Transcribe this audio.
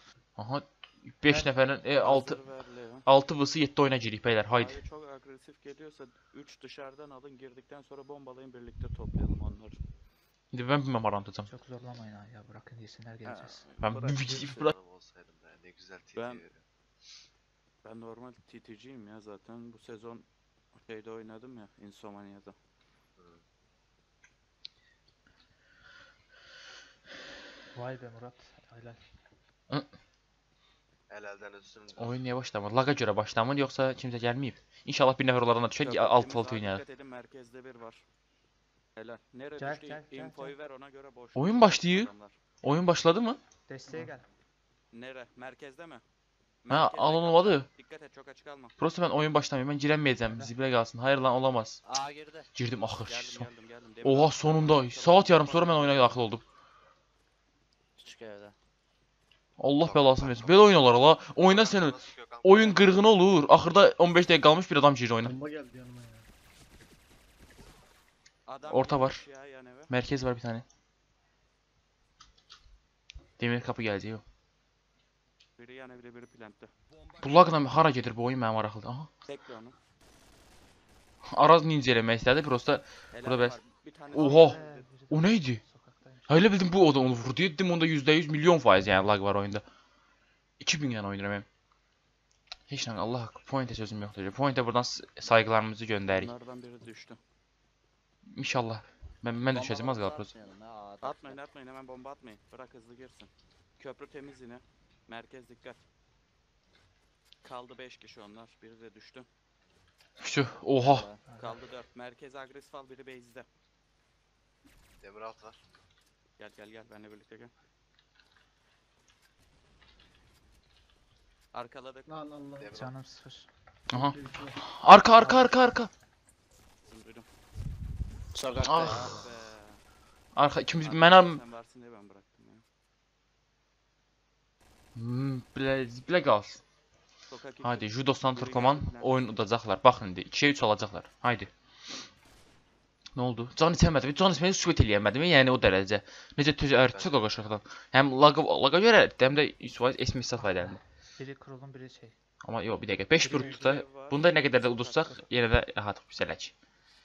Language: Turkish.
Aha 5 nəfərin e 6 Hazır ver Leo. 6 vısı 7 oyuna girik beyler. Haydi. Hayır çok agresif geliyorsa 3 dışarıdan alın girdikten sonra bombalayın birlikte toplayalım onları. İndi mən bilməm aran tutacam. Çok zorlamayın ha ya bırakın yesinler geleceğiz. Ben Bırak bırak- olsaydım be ne güzel TT Ben- normal TTC'yim ya zaten. Bu sezon şeyde oynadım ya. Insomnia'da. Vay be Murat. Helal. El elden üstün. Oyun niye başlamadı? Laga göre başlamadı yoksa kimse gelmeyip. İnşallah bir nefer onlardan düşer alt alt oynayalım. Dikkat edin merkezde bir var. Helal. Nereye Gel, düştü? gel, Infoyu gel. ver ona göre boş. Oyun başlıyor. adamlar. Oyun başladı mı? Desteğe gel. Nere? Merkezde mi? Ha olmadı. Dikkat et çok açık alma. Prosto ben oyun başlamıyorum. Ben giremeyeceğim. Zibile kalsın. Hayır lan olamaz. A girdi. Girdim ahır. Geldim Son- geldim geldim. Demir Oha al. sonunda. Saat yarım sonra ben oyuna daxil oldum. Küçük evde. Allah belasını versin. Belə oyun olar la. Sıkıyor kanka? oyun qırğını olur. Axırda 15 dəqiqə qalmış bir adam girir oyuna. Bomba geldi yanıma ya. Adam Orta var. Ya. Merkez var bir tane. Demir kapı gələcək o. Biri yan evde biri plantte. Bu laqla hara gedir bu oyun mənim maraqlıdır. Aha. Bekle onu. Araz ninja eləmək istədi. Prosta Burada bəs- Oha! Biri O neydi? Sokaktaymış. Ha elə bildim bu o da onu vurdu. Dedim onda %100 milyon faiz yəni lag var oyunda. 2000 yəni oynayıram mən. Heç nə Allah haqqı pointə sözüm yoxdur. Pointə buradan sayğılarımızı göndəririk. Bunlardan biri düştü. İnşallah. Mən mən də düşəcəm az A'da. Atmayın atmayın hemen bomba atmayın. Bırak hızlı girsin. Köprü temiz yine. Merkez dikkat. Kaldı 5 kişi onlar. Biri de düştü. Şu oha. Kaldı 4. Merkez agresif al biri base'de. Demir alt var. Gel gel gel benimle birlikte gel. Arkaladık. Lan Allah. Demir alt. Canım sıfır. Aha. Arka arka arka arka. Duydum. Sokakta Ah. Ah be. Arka ikimiz mənə Sen varsın diye ben bıraktım iki. Haydi Judostan Biri Turkoman oyun udacaqlar. Baxın indi 2'ye 3 alacaqlar. Haydi. Nə oldu? Can içəmədim. Can içməyi sübut eləyəmədim. Yəni o dərəcə. Necə tüz ərçə qaqaşıqdan. Həm laqa laqa görə həm də 100% esmis sat faydalandı. Biri kurulum biri şey. Amma yox bir dəqiqə 5 Biri brutda yüzde var, bunda nə qədər də udursaq yenə də rahat yüksələk.